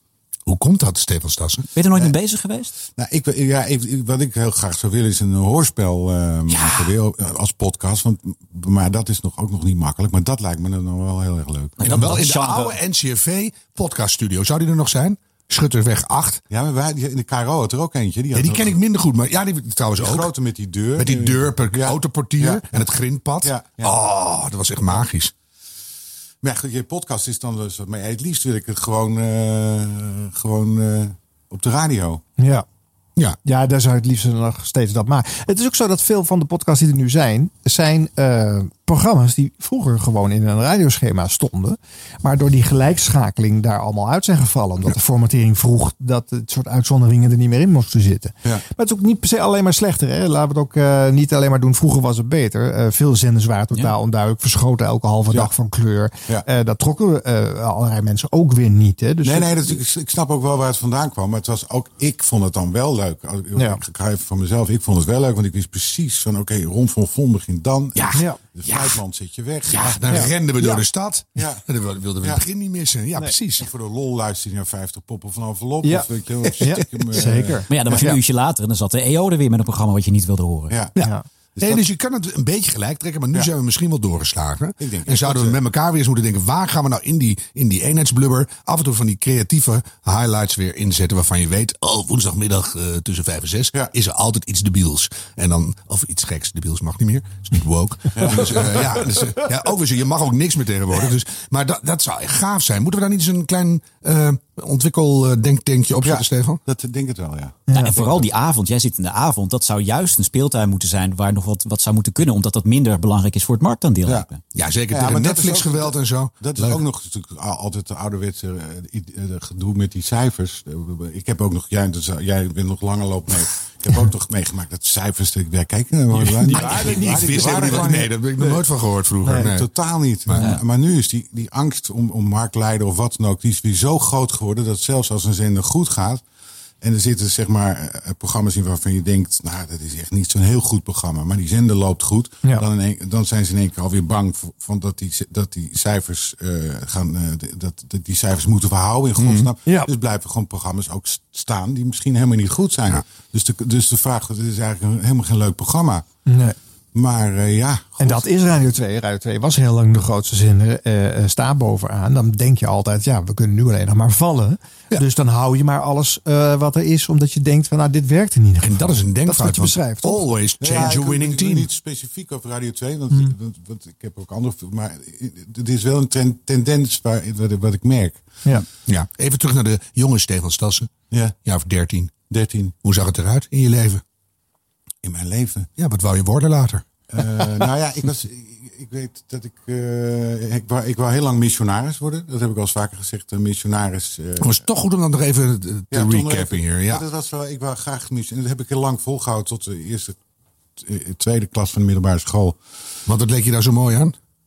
Hoe komt dat, Stefan Stassen? Ben je er nooit mee bezig geweest? Nou, ik, wil- ja, ik- ik- wat ik heel graag zou willen is een hoorspel eh, maken wil, eh, als podcast. Want, maar dat is nog, ook nog niet makkelijk. Maar dat lijkt me dan wel heel erg leuk. En dan wel in de oude NCRV podcaststudio. Zou die er nog zijn? Schutterweg 8. Ja, maar wij, die- in de KRO had er ook eentje. Die, Ja, had die ook- ken ik minder goed. Maar ja, die trouwens Die ook. grote met die deur. Met die deur per autoportier Ja. en het grindpad. Oh, dat was echt magisch. Maar ja, goed, je podcast is dan dus wat mee. Het liefst wil ik het gewoon, eh, gewoon eh, op de radio. Ja. Ja. ja, daar zou ik het liefst nog steeds dat maken. Het is ook zo dat veel van de podcasts die er nu zijn, zijn eh, programma's die vroeger gewoon in een radioschema stonden. Maar door die gelijkschakeling daar allemaal uit zijn gevallen. Omdat de formatering vroeg dat het soort uitzonderingen er niet meer in moesten zitten. Ja. Maar het is ook niet per se alleen maar slechter. Hè? Laten we het ook eh, niet alleen maar doen. Vroeger was het beter. Eh, veel zenders waren totaal onduidelijk. Verschoten elke halve dag van kleur. Eh, dat trokken we, eh, allerlei mensen ook weer niet. Hè? Dus nee, nee, dat, ik, ik snap ook wel waar het vandaan kwam. Maar het was ook, ik vond het dan wel leuk. Oh, Ik, ik ga even van mezelf. Ik vond het wel leuk, want ik wist precies van, oké, Ron van Von begint dan. Ja. De fluitmand zit je weg. Ja, dan renden we door de stad. Ja. Dan wilden we het begin niet missen. Ja, Nee. precies. En voor de lol luister je naar 50 poppen van envelop. Ja. Of weet je wel, stiekem, eh, Maar ja, dan was je een uurtje later en dan zat de EO er weer met een programma wat je niet wilde horen. Ja. nee, dus je kan het een beetje gelijk trekken, maar nu zijn we misschien wel doorgeslagen. Ik denk eh, en zouden we met elkaar weer eens moeten denken, waar gaan we nou in die, in die eenheidsblubber af en toe van die creatieve highlights weer inzetten waarvan je weet, oh, woensdagmiddag eh, tussen vijf en zes is er altijd iets debiels. En dan, of iets geks, debiels mag niet meer, is niet woke. Ja. Dus, eh, ja, dus, eh, ja, ook weer zo, je mag ook niks meer tegenwoordig. Dus, maar dat, dat zou echt gaaf zijn. Moeten we daar niet eens een klein eh ontwikkeldenktankje op zetten, Stefan? Dat denk ik wel, ja. Ja, en vooral die avond. Jij zit in de avond. Dat zou juist een speeltuin moeten zijn waar nog wat, wat zou moeten kunnen. Omdat dat minder belangrijk is voor het marktaandeel. lijkt me. Ja, zeker tegen maar dat is Netflix-geweld ook- en zo. Dat is Leuk. ook nog natuurlijk al- altijd de ouderwetse eh, i- eh, gedoe met die cijfers. Eh, Ik heb ook nog, jij, dus, eh, jij bent nog langer loop mee. Ik heb ook nog meegemaakt dat cijfers, dat ik daar kijk. eh, waar- waar- Die waar- waren waar- niet. die Ik wist waren helemaal niet gewoon wat- nee, daar heb ik nog nooit van gehoord vroeger, nee. Totaal niet. Maar, maar nu is die, die angst om, om marktleider of wat dan ook, die is weer zo groot geworden dat zelfs als een zender goed gaat. En er zitten zeg maar eh, programma's in waarvan je denkt, nou dat is echt niet zo'n heel goed programma. Maar die zender loopt goed. Ja. Dan, in één- dan zijn ze in één keer alweer bang voor- van dat, die, dat die cijfers eh, gaan, eh, dat, dat die cijfers moeten verhouden in godsnaam. Dus blijven gewoon programma's ook s- staan die misschien helemaal niet goed zijn. Dus, de, dus de vraag, het is eigenlijk een- helemaal geen leuk programma. Nee. Maar eh, ja, En dat is Radio 2. Radio 2 was heel lang de grootste zender. eh, eh, staat bovenaan. Dan denk je altijd, ja, we kunnen nu alleen nog maar vallen. Dus dan hou je maar alles eh, wat er is. Omdat je denkt, van, nou, dit werkt in ieder geval. En dat is een Dat is wat je beschrijft. toch? Ja, ik- ik doe Niet specifiek over Radio 2, want, want, want ik heb ook andere. Maar het is wel een tren- tendens waar, wat, ik- wat ik merk. Ja. ja. Even terug naar de jonge Stefan Stassen. Ja. Ja, of 13. 13. Hoe zag het eruit in je leven? In mijn leven? Ja, wat wou je worden later? Eh, nou ja, ik, was, ik, ik weet dat ik. eh, ik, wou, ik wou heel lang missionaris worden. Dat heb ik al eens vaker gezegd. Een missionaris. eh, Het was toch goed om dan nog even eh, te Ja, Tom nog even. recappen hier. Ja. Dat was wel, ik wou graag mis. En dat heb ik heel lang volgehouden tot de eerste, eh, tweede klas van de middelbare school. Want dat leek je daar zo mooi aan?